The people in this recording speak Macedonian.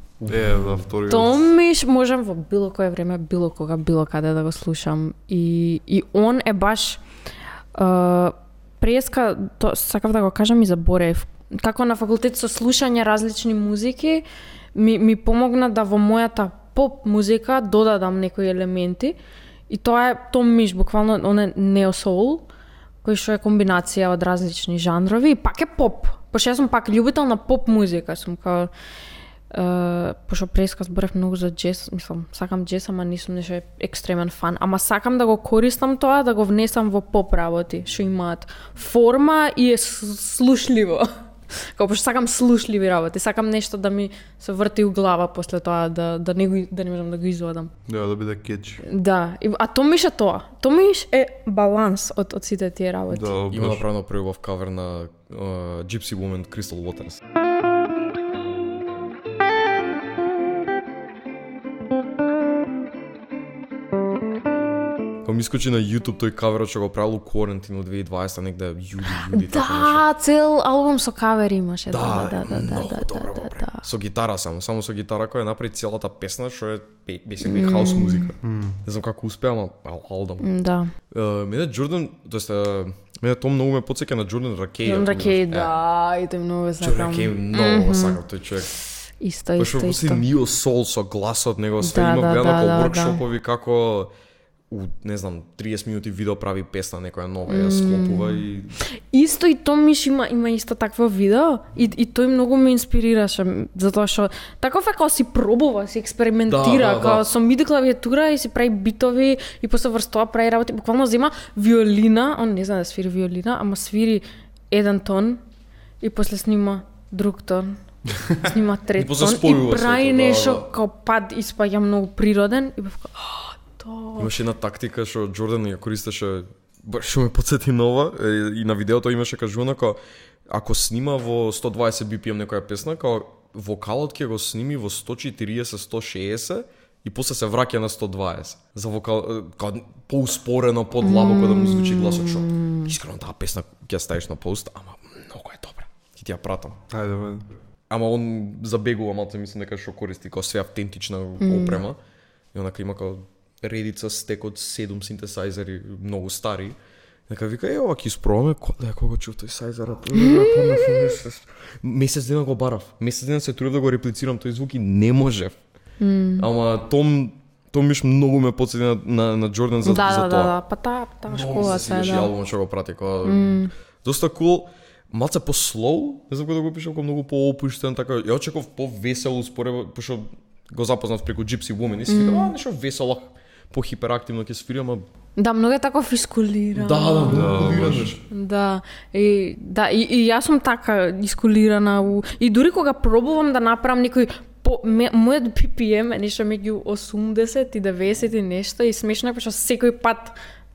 Е, да, втори. Том Миш можам во било кое време, било кога, било каде да го слушам. И, и он е баш uh, преска, то, сакав да го кажам и заборев. Како на факултет со слушање различни музики, ми, ми помогна да во мојата поп музика додадам некои елементи. И тоа е Том Миш, буквално он е нео соул, кој што е комбинација од различни жанрови и пак е поп. Пошто јас сум пак љубител на поп музика, сум као Uh, пошто преска зборев многу за джез, мислам, сакам джез, ама не сум нешто екстремен фан, ама сакам да го користам тоа, да го внесам во поп работи, што имаат форма и е слушливо. Као пошто сакам слушливи работи, сакам нешто да ми се врти у глава после тоа, да, да, не, го, да не можам да го извадам. Да, да биде кетч. Да, и- а Томиш е тоа. Томиш е баланс од, од сите тие работи. Да, Има направено први убав кавер на uh, Gypsy Woman Crystal Waters. Кога ми искочи на YouTube тој каверот што го правил Quarantine од 2020 негде јули, јули така. Да, цел албум со кавер имаше. Да, Да, да, да, да, да, да, да, да. Со гитара само, само со гитара која направи целата песна што е бе- basically хаус музика. Не знам како успеа, ама ал- алдам. М, Да. Мене Джордан, тоест мене тоа многу ме потсеќа на Джордан ако Ракей, знаеш. да, и тој многу Е, сакам. Джордан Ракей многу сакам тој човек. Исто, Пошто исто, си исто. Neo Soul со гласот него све Да, има да, гледано да, како да, воркшопови како у не знам 30 минути видео прави песна некоја нова ја склопува и Исто и Томиш има има исто такво видео и, и тој многу ме инспирираше затоа што таков е како си пробува, си експериментира, Да, да, како да. со миди клавиатура и си прави битови и после врз тоа прави работи. Буквално зема виолина, он не знае да свири виолина, ама свири еден тон и после снима друг тон. Снима трет тон и прави да, нешто да. како пад испаѓа многу природен и бев како тоа. имаше една тактика што Джордан ја користеше баш што ме потсети нова и на видеото имаше кажувано како ако снима во 120 BPM некоја песна, како вокалот ќе го сними во 140-160 и после се враќа на 120. За вокал е, као поуспорено, подлабоко да му звучи гласот што искрено таа песна ќе ставиш на пост, ама многу е добра. Ќе ти ја пратам. Ајде, бе. Ама он забегува малце, мислам дека што користи како све автентична опрема. И онака има како редица стек од 7 синтесајзери, многу стари. Нека вика, е, ова ќе испробаме, кога кога чув тој сајзерот. Месец дена го барав. Месец дена се трудев да го реплицирам тој звук и не можев. Ама Том Том миш многу ме подсети на, на, на Джордан за, да, за да, тоа. да, да, па таа таа Многу школа се да. албумот што го прати, кога доста кул, малце по слоу, не знам како да го пишам, многу поопуштен, така. Ја очеков по-весело според пошто го запознав преку Gypsy Woman и си викам, а нешто весело, по-хиперактивно ќе свири, ама Да, многу е тако фискулиран. да, да, многу Да, да. Да, и, да, и, и јас сум така искулирана у... и дури кога пробувам да направам некој по, ме, мојот BPM е нешто меѓу 80 и 90 и нешто и смешно е пошто секој пат